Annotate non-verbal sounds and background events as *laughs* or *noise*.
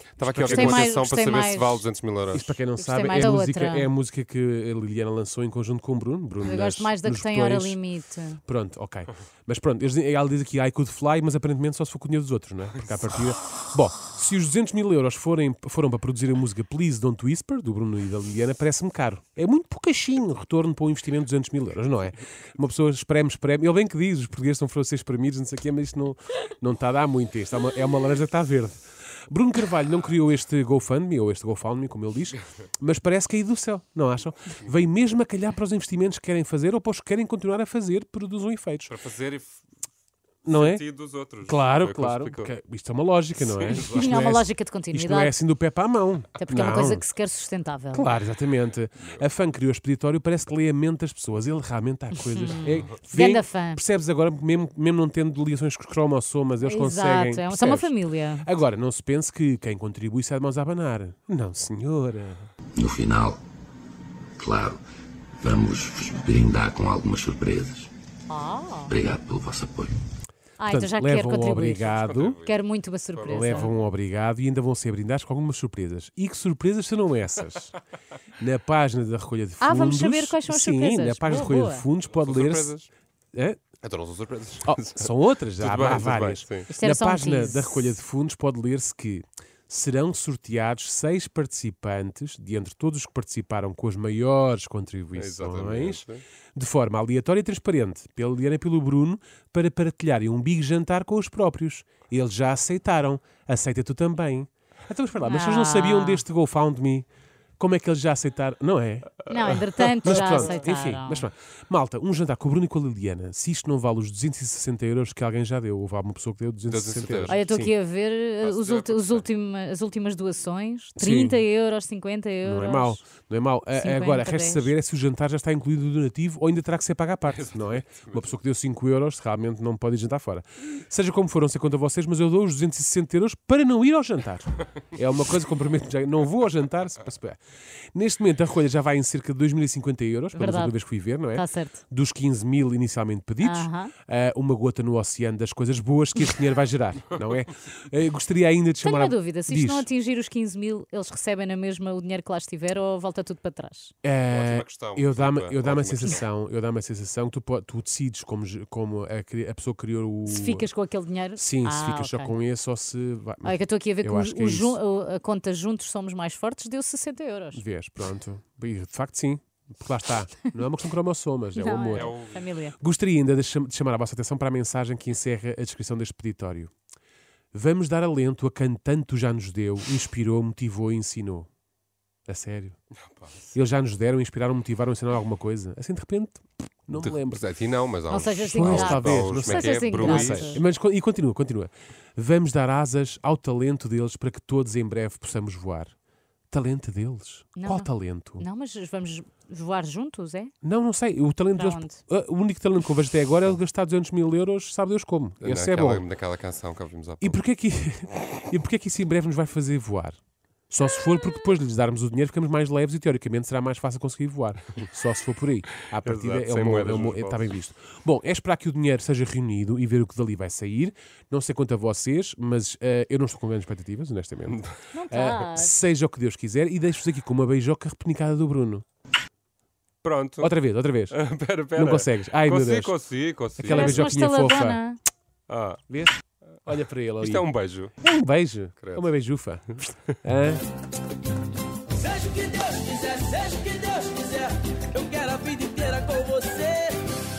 Estava aqui a ouvir Gostei com mais, atenção para gostei saber se mais. vale 200 mil euros. Isto para quem não Gostei sabe, mais é a, da música, outra. é a música que a Liliana lançou em conjunto com o Bruno. Bruno Eu nas- gosto mais da nos que tem hora botões. limite. Pronto, ok. Mas pronto, eles- ela diz aqui I could fly, mas aparentemente só se for com o dinheiro dos outros, não é? Porque à partida. Bom, se os 200 mil euros forem, foram para produzir a música Please Don't Whisper, do Bruno e da Liliana, parece-me caro. É muito pouquinho retorno para um investimento de 200 mil euros, não é? Uma pessoa espreme, espreme. Ele bem que diz, os portugueses são franceses espremidos, não sei o quê, mas isto não, não está a dar muito. Isto é uma, é uma laranja que está verde. Bruno Carvalho não criou este GoFundMe, ou este GoFundMe, como ele diz, mas parece cair do céu, não acham? Veio mesmo a calhar para os investimentos que querem fazer ou para os que querem continuar a fazer, produzam efeitos Para fazer e f- não é? sentido dos outros. Claro, Foi o que ele claro. explicou. porque isto é uma lógica, não é? Isto Tinha não uma é- lógica de Isto não é continuidade. assim do pé para a mão. Até porque é uma Não. coisa que se quer sustentável. Claro, exatamente. A fã criou o expeditório, parece que lê a mente das pessoas. Ele realmente há coisas. É, Hum. Ganda fã. Percebes agora, mesmo, mesmo não tendo ligações com os cromossomas, eles Exato. conseguem. é um- São uma percebes? família. Agora, não se pense que quem contribui Ah, sai de mãos a abanar. Não, senhora. No final, claro, Vamos vos brindar com algumas surpresas. Oh. Obrigado pelo vosso apoio. Ah, então Portanto, já quero levam um contribuir. obrigado. Quero muito uma surpresa. Levam um obrigado e ainda vão ser brindados com algumas surpresas. E que surpresas serão essas? *laughs* na página da recolha de fundos. Ah, vamos saber quais são as sim, surpresas. na página da Boa, recolha boa. de fundos pode São ler-se. surpresas. Hã? Então não são surpresas. *laughs* Oh, são outras, há, Tudo bem, há tudo bem, várias. sim. Isto era Na só um página tease. da recolha de fundos pode ler-se que serão sorteados seis participantes, de entre todos os que participaram com as maiores contribuições, Exatamente. de forma aleatória e transparente, pela Liliana e pelo Bruno, para partilharem um big jantar com os próprios. Eles já aceitaram. Aceita tu também. Então, espera lá, mas eles não Ah. sabiam deste GoFundMe? Como é que eles já aceitaram? Não é? Não, entretanto Mas já pronto, aceitaram. enfim, mas pronto. Malta, um jantar com o Bruno e com a Liliana, se isto não vale os 260 euros que alguém já deu, houve alguma pessoa que deu 260 euros. €. Olha, estou Sim. aqui a ver uh, Posso os dizer, ulti- pode os ser. última- as últimas doações: 30 euros, 50 euros. Não é mau, não é mau. A- 50, Agora, resta 10. saber é se o jantar já está incluído no donativo ou ainda terá que ser pago à parte, não é? Uma pessoa que deu 5 euros realmente não pode ir jantar fora. Seja como for, não sei quanto a vocês, mas eu dou os 260 euros para não ir ao jantar. É uma coisa que comprometo já. Não vou ao jantar se para Neste momento, a recolha já vai em cerca de 2.050 euros, pela Verdade. última vez que fui ver, não é? Está certo. dos 15 mil inicialmente pedidos, Aham. eh, uma gota no oceano das coisas boas que este dinheiro vai gerar, não é? Eh, gostaria ainda de Tenho chamar. uma a- dúvida: se Diz. isto não atingir os 15 mil, eles recebem na mesma o dinheiro que lá estiver ou volta tudo para trás? Eh, Ótima é questão, eu dá-me Filipa, eu dá a ótima sensação, eu dá-me a sensação que tu, po- tu decides como, ge- como a, cri- a pessoa criou o É Se ficas com aquele dinheiro. Sim, se Ah, ficas só ok. com esse ou se vai. Olha, que eu estou aqui a ver Eu que, o- acho que o é jun- isso. o- a conta Juntos Somos Mais Fortes deu 60 euros. Vês, pronto. E, de facto, sim. Porque lá está. Não é uma questão de cromossomas, é o amor. é o- família. Gostaria ainda de cham- de chamar a vossa atenção para a mensagem que encerra a descrição deste peditório. Vamos dar alento a quem tanto já nos deu, inspirou, motivou e ensinou. A sério? Eles já nos deram, inspiraram, motivaram, ensinaram alguma coisa? Assim, de repente, não me lembro. A ti não, mas há Não uns... sejas há uns- ingrato. há Talvez, uns- não como é que sejas é? ingrato. Não Bruis. sei. Isso. Mas co- e continua, continua. Vamos dar asas ao talento deles para que todos em breve possamos voar. Talento deles? Não, Qual não. talento? Não, mas vamos voar juntos, é? Não, não sei. O, talento Para deles, Ah, o único talento que eu vejo até agora é o de gastar 200 mil euros, sabe Deus como. Esse é Naquela- bom. Naquela canção que ouvimos há E pouco. porquê, que, *laughs* e porquê que isso em breve nos vai fazer voar? Só se for porque depois de lhes darmos o dinheiro ficamos mais leves e teoricamente será mais fácil conseguir voar. Só se for por aí. À partida *laughs* Exato, é uma, sem é moedas uma, nos está bolsos. bem visto. Bom, é esperar que o dinheiro seja reunido e ver o que dali vai sair. Não sei quanto a vocês, mas eh, eu não estou com grandes expectativas, honestamente. Não Eh, está. seja o que Deus quiser e deixo-vos aqui com uma beijoca repenicada do Bruno. Pronto. *laughs* Outra vez, outra vez. Pera, pera. Oh, Não consegues. Ai, meu Consigo, Deus. consigo, consigo. Aquela Parece uma beijoquinha fofa. estaladona. Ah, Vês? Olha para ele ali. isto é um beijo. É um beijo. Credo. É uma *laughs* beijufa. Hã? Seja o que Deus quiser, seja o que Deus quiser, eu quero a vida inteira com você.